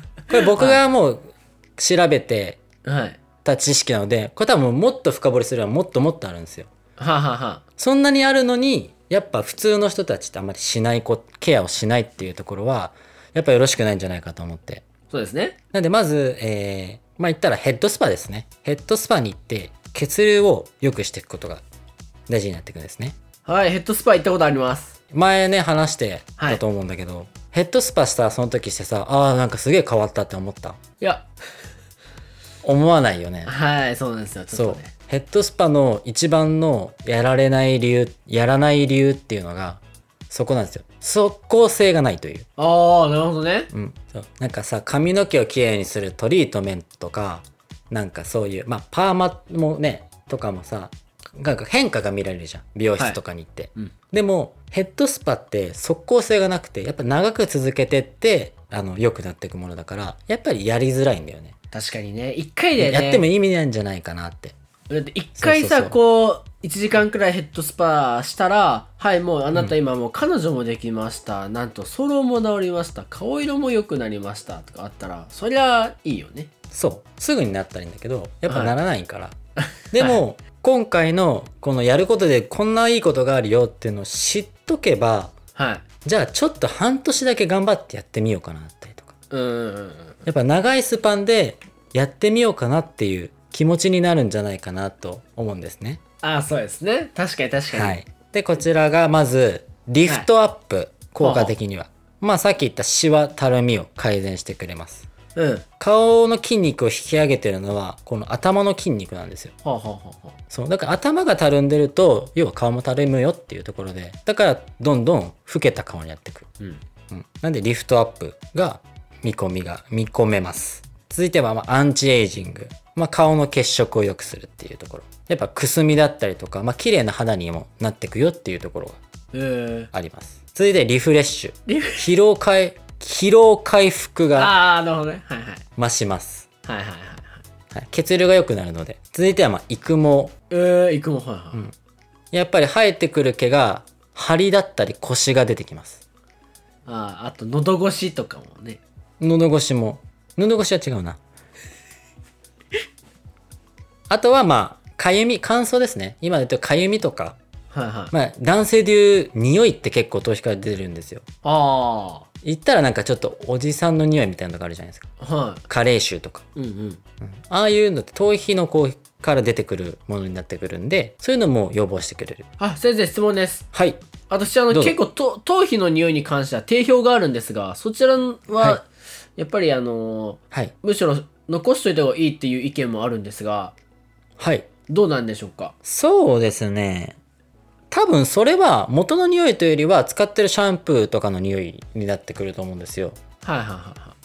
れ僕がもう調べてすはいた知識なので、これ多分もっと深掘りすればもっともっとあるんですよ。はあ、はあはあそんなにあるのに、やっぱ普通の人たちってあんまりしないこ、ケアをしないっていうところは、やっぱよろしくないんじゃないかと思って。そうですねなんでまず、えーまあ言ったらヘッドスパですね。ヘッドスパに行って血流を良くしていくことが大事になっていくんですね。はいヘッドスパ行ったことあります前ね話してはいたと思うんだけど、ヘッドスパしたその時してさ、あーなんかすげえ変わったって思った。いや思わないよね。はいそうなんですよちょそっうとね。ヘッドスパの一番のやられない理由、やらない理由っていうのがそこなんですよ。即効性がないという。ああなるほどねうん、そうなんかさ髪の毛をきれいにするトリートメントとかなんかそういうまあパーマもねとかもさなんか変化が見られるじゃん美容室とかに行って、うんでもヘッドスパって即効性がなくてやっぱ長く続けてってあの良くなっていくものだからやっぱりやりづらいんだよね確かにね一回でねやっても意味ないんじゃないかなってだって一回さそうそうそうこう1時間くらいヘッドスパしたらはいもうあなた今もう彼女もできました、なんとソロも治りました顔色も良くなりましたとかあったらそりゃいいよねそうすぐになったらいいんだけどやっはぱいならないから、でも、今回のこのやることでこんないいことがあるよっていうのを知っとけばはいじゃあちょっと半年だけ頑張ってやってみようかなだったりとかうんうんうんやっぱ長いスパンでやってみようかなっていう気持ちになるんじゃないかなと思うんですね。ああそうですね確かに確かに、はい、でこちらがまずリフトアップ、効果的にはまあさっき言ったシワたるみを改善してくれますうんは顔の筋肉を引き上げてるのはこの頭の筋肉なんですよあはあはあはあそうだから頭がたるんでると要は顔もたるむよっていうところでだからどんどん老けた顔になってくる、うんうん、なんでリフトアップが見込みが見込めます続いてはまあアンチエイジング、まあ、顔の血色を良くするっていうところやっぱくすみだったりとか、まあ綺麗な肌にもなってくよっていうところがえー、あります続いてリフレッシュリフ疲労回疲労回復がああなるほどねはいはい増します、はいはいはいはいはい、血流が良くなるので続いてはまあ育毛えー、行くもんはいはい、んやっぱり生えてくる毛が張りだったり腰が出てきますあああと喉越しとかもね喉越しも喉越しは違うなあとはまあかゆみ乾燥ですね今で言うとかゆみとか、はいはいまあ、男性でいう匂いって結構頭皮から出るんですよあ言ったらなんかちょっとおじさんの匂いみたいなのがあるじゃないですかあは加齢臭とかいうんうんああいうのって頭皮のこうから出てくるものになってくるんでそういうのも予防してくれるあ先生質問ですはい私あのどうぞ結構と頭皮の匂いに関しては定評があるんですがそちらは、はやっぱりあのはいむしろ残しといた方がいいっていう意見もあるんですがはいどうなんでしょうかそうですね多分それは元の匂いというよりは使ってるシャンプーとかの匂いになってくると思うんですよはいはいはいは